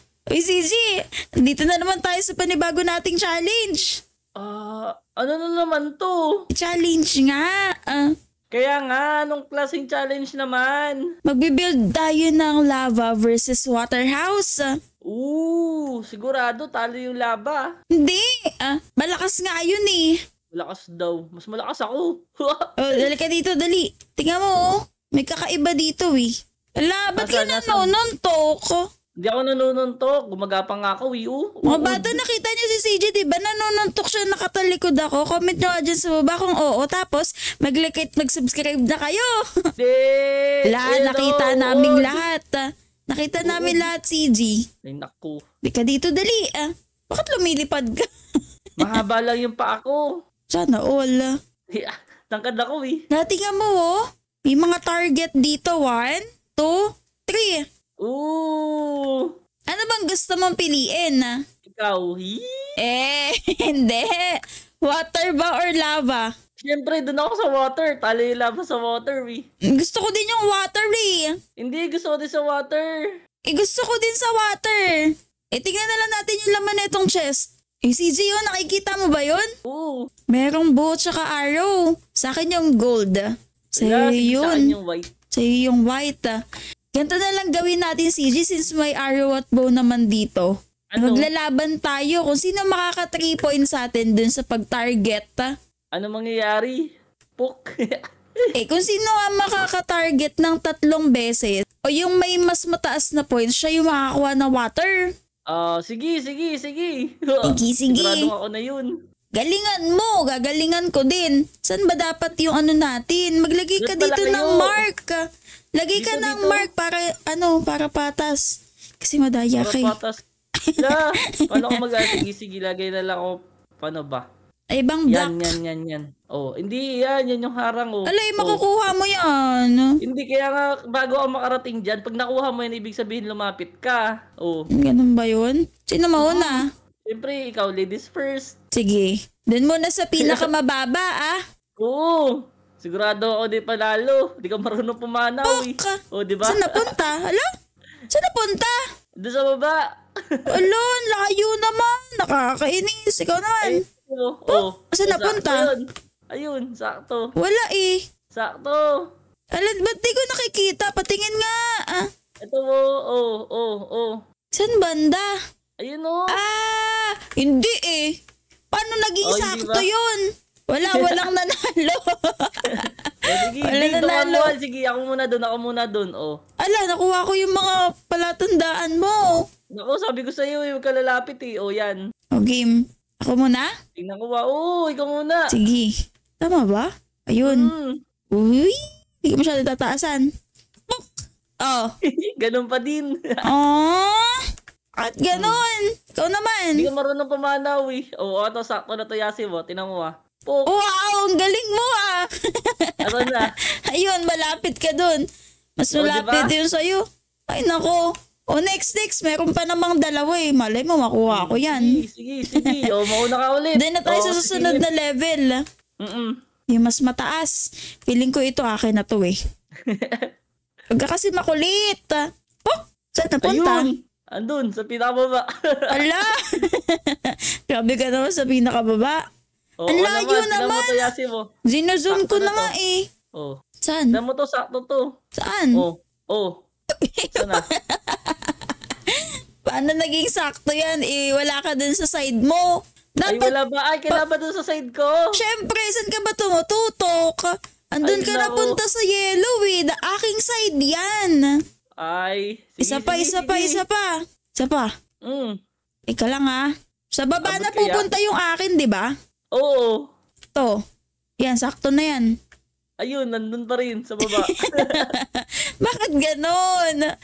Uy, CG, dito na naman tayo sa panibago nating challenge. Ah, ano na naman to? Challenge nga. Ah, Kaya nga, anong klaseng challenge naman? magbibuild tayo ng lava versus water house. Ooh, sigurado talo yung laba. hindi. Ah, malakas nga yun eh. Malakas daw. Mas malakas ako. Oh, dali ka dito, dali. Tingnan mo, oh. May kakaiba dito eh. Ala, ba't ka nanonontok? Hindi ako nanununtok. Gumagapang nga ako, Wiu. Mga bata, nakita niyo si CJ, di ba? Nanonontok siya, nakatalikod ako. Comment nyo nga dyan sa baba kung oo. Tapos, mag-like at mag-subscribe na kayo. Hindi. Lahat, nakita oh, naming oh. lahat. ah. Nakita namin lahat, CJ. Ay, naku. Di ka dito, dali. Ah. Bakit lumilipad ka? Mahaba lang yung paa ko. Sana all. ah. Eh, Tangkad ako, eh. Natingan mo, oh. May mga target dito. One, two, three. Ooh. Ano bang gusto mong piliin? ah? Ikaw, hi? Eh, hindi. Water ba or lava? Siyempre, dun ako sa water. Talo yung laba sa water, eh. Gusto ko din yung water eh. Hindi, gusto ko din sa water. Eh gusto ko din sa water. Eh tingnan na lang natin yung laman na itong chest. Eh CJ yun, nakikita mo ba yun? Oo. Merong bow tsaka arrow. Sa akin yung gold. Sa'yo sige, sa akin yun. yung white. Sa'yo yung white. ah. Ganito na lang gawin natin CJ since may arrow at bow naman dito. Ano? Maglalaban tayo kung sino makaka 3 points sa atin dun sa pag-target. ah. Ano mangyayari? Puk. Eh kung sino ang makaka-target ng tatlong beses o yung may mas mataas na points, siya yung makakakuha ng water. Ah, sige, sige, sige. Sige, sige. Sigurado ako na yun. Galingan mo, gagalingan ko din. Saan ba dapat yung ano natin? Maglagay ka Doon dito ng mark. Lagay ka Dito, ng dito. mark para ano, para patas. Kasi madaya Para kay. patas. La, paano ko mag Sige, sige, lagay na lang ako. Paano ba? Ay, ibang Yan, black. yan, yan, yan. Oh, hindi yan. Yan yung harang, oh. Alay, Oh. makukuha mo yan. Hindi, kaya nga, bago ako makarating dyan, pag nakuha mo yan, ibig sabihin lumapit ka. Oh. Ganun ba yun? Sino mauna? Siyempre, ikaw, ladies first. Sige. Doon muna sa pinakamababa, ah. Oo. Sigurado ako di panalo. Di ka marunong pumanaw, eh. Ka. Oh, di ba? Saan napunta? Hala? Saan napunta? Doon sa baba. Alon, layo naman. Nakakainis. Ikaw naman. oh, oh. saan Oh, napunta? Ayun, sakto. Wala eh. Sakto. Alan, ba't di ko nakikita? Patingin nga. Ah, Ito, oh, oh, oh, oh. saan banda? Ayun, oh. Ah, hindi eh. Paano naging Oh, hindi sakto yun? Wala, walang nanalo. Eh, sige, Wala dito na ka nalo. Mual. Sige, ako muna doon, ako muna doon, oh. Ala, nakuha ko yung mga palatandaan mo. Naku, sabi ko sa iyo, huwag ka lalapit eh. Oh, yan. O game, ako muna? Tingnan ko ba? Oh, ikaw muna. Sige. Tama ba? Ayun. Hmm. Uy, hindi ko masyado tataasan. Oh. Ganun pa din. Oh. At ganun. Ikaw naman. Hindi ka marunong pumanaw eh. Oo, oh, ito, sakto na to yasi mo. Tinan mo ah. Pok, Wow, ang galing mo ah. ano na? Ayun, malapit ka dun. Mas O, malapit diba? yun sa'yo. Ay, nako. O, next, next. Meron pa namang dalawa eh. Malay mo, makuha ko yan. Sige, sige, sige. O, mauna ka ulit. Doon na tayo Oo, sa susunod sige. na level. Mm-mm. Yung mas mataas. Feeling ko ito akin na to eh. Huwag ka kasi makulit. Oh, saan napunta? Ayun. Andun, sa pinakababa. Ala! Grabe ka naman sa pinakababa. Oo Ang layo naman. to yasi mo. Zinozoom ko na na nga to. eh. Oh. Saan? Tinan mo to, sakto to. Saan? Oh, oh. Sana. Paano naging sakto yan? Eh, wala ka dun sa side mo. Ay, Dapat, wala ba? Ay, kailan ba dun sa side ko? syempre, saan ka ba tumututok? Andun Ay, ka nako. napunta sa yellow eh. The aking side yan. Ay, sige, isa pa, sige, isa sige. pa, isa pa. Isa pa. Mm. Ika lang ha. Sa baba Abot na kaya? pupunta yung akin, di ba? Oo. To. Yan, sakto na yan. Ayun, nandun pa rin sa baba. Bakit ganon?